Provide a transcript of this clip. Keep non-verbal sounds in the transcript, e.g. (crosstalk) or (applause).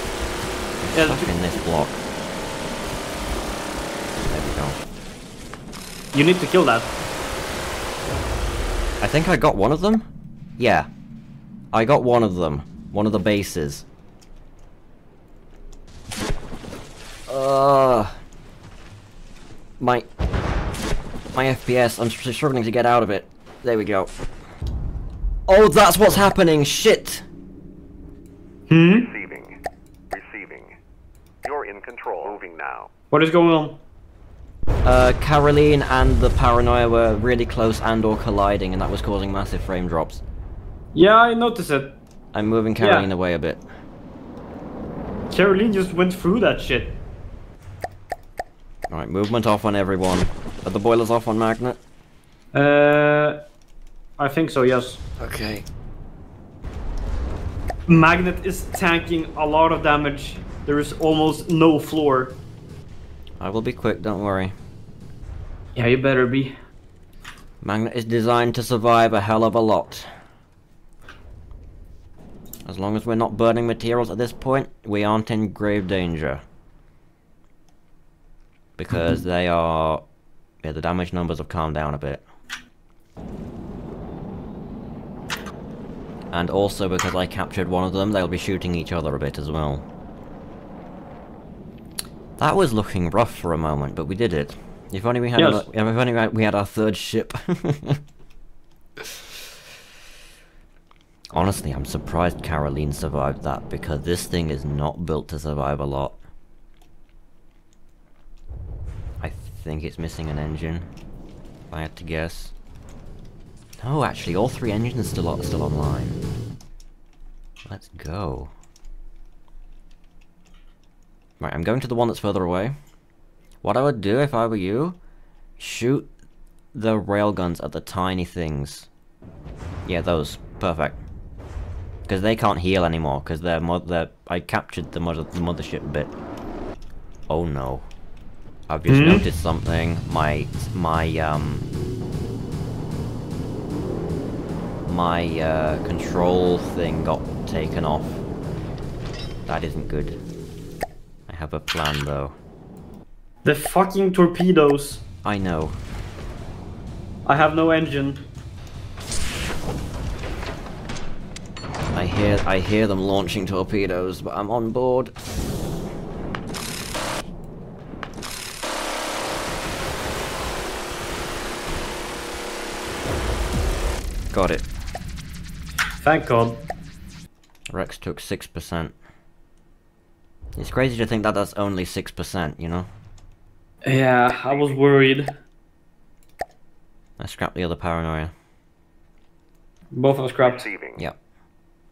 Yeah, Stuck in this block. There we go. you need to kill that. I think I got one of them? Yeah. I got one of them. One of the bases. Uh, my my FPS. I'm struggling to get out of it. There we go. Oh, that's what's happening. Shit. Hmm? Receiving. Receiving. You're in control. Moving now. What is going on? Uh, Karolin and the Paranoia were really close and or colliding, and that was causing massive frame drops. Yeah, I noticed it. I'm moving Karolin away a bit. Karolin just went through that shit. Alright, movement off on everyone. Are the boilers off on Magnet? Uh, I think so, yes. Okay. Magnet is tanking a lot of damage. There is almost no floor. I will be quick, don't worry. Yeah, you better be. Magnet is designed to survive a hell of a lot. As long as we're not burning materials at this point, we aren't in grave danger. Because (laughs) they are... Yeah, the damage numbers have calmed down a bit. And also because I captured one of them, they'll be shooting each other a bit as well. That was looking rough for a moment, but we did it. If only we had, Yes. a, if only we had our third ship. (laughs) Honestly, I'm surprised Karolin survived that because this thing is not built to survive a lot. I think it's missing an engine. If I had to guess. No, actually, all three engines are still are still online. Let's go. Right, I'm going to the one that's further away. What I would do if I were you, shoot the railguns at the tiny things. Yeah, those. Perfect. Because they can't heal anymore, because they're, mo they're... I captured the, mother the mothership bit. Oh no. I've just Hmm? noticed something. My... My, um... My, uh, control thing got taken off. That isn't good. I have a plan, though. The fucking torpedoes. I know. I have no engine. I hear I hear them launching torpedoes, but I'm on board. Got it. Thank God. Rex took 6%. It's crazy to think that that's only 6%, you know? Yeah, I was worried. I scrapped the other paranoia. Both of us scrapped. Yep.